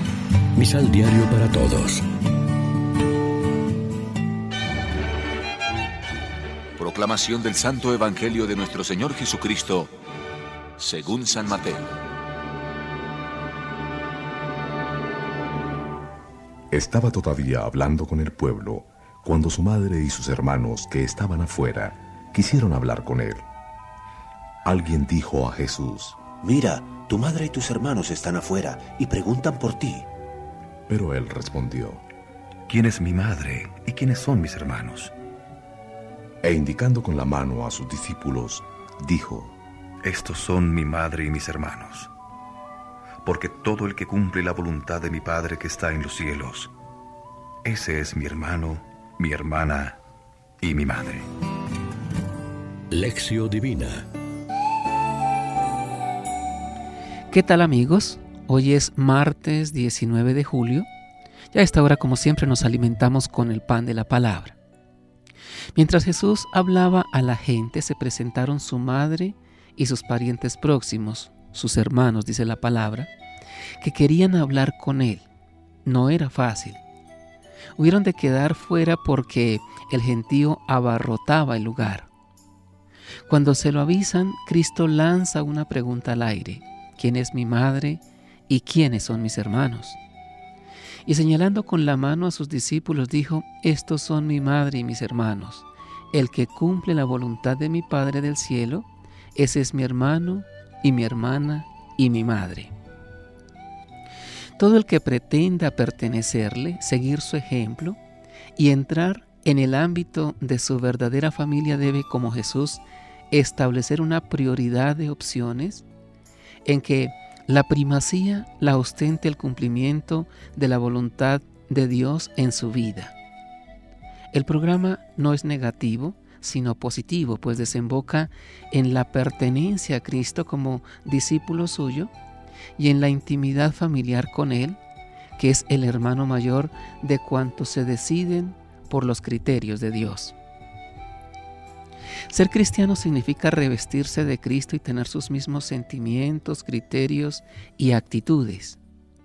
Misal Diario para Todos. Proclamación del Santo Evangelio de nuestro Señor Jesucristo, según San Mateo. Estaba todavía hablando con el pueblo cuando su madre y sus hermanos que estaban afuera quisieron hablar con él. Alguien dijo a Jesús, Mira, tu madre y tus hermanos están afuera y preguntan por ti. Pero él respondió, ¿quién es mi madre y quiénes son mis hermanos? E indicando con la mano a sus discípulos, dijo, Estos son mi madre y mis hermanos. Porque todo el que cumple la voluntad de mi Padre que está en los cielos, ese es mi hermano, mi hermana y mi madre. Lección Divina ¿Qué tal amigos? Hoy es martes 19 de julio. Ya a esta hora, como siempre, nos alimentamos con el pan de la palabra. Mientras Jesús hablaba a la gente, se presentaron su madre y sus parientes próximos, sus hermanos, dice la palabra, que querían hablar con él. No era fácil. Hubieron de quedar fuera porque el gentío abarrotaba el lugar. Cuando se lo avisan, Cristo lanza una pregunta al aire quién es mi madre y quiénes son mis hermanos. Y señalando con la mano a sus discípulos dijo, estos son mi madre y mis hermanos. El que cumple la voluntad de mi Padre del cielo, ese es mi hermano y mi hermana y mi madre. Todo el que pretenda pertenecerle, seguir su ejemplo y entrar en el ámbito de su verdadera familia debe, como Jesús, establecer una prioridad de opciones en que la primacía la ostente el cumplimiento de la voluntad de Dios en su vida. El programa no es negativo, sino positivo, pues desemboca en la pertenencia a Cristo como discípulo suyo y en la intimidad familiar con Él, que es el hermano mayor de cuantos se deciden por los criterios de Dios. Ser cristiano significa revestirse de Cristo y tener sus mismos sentimientos, criterios y actitudes.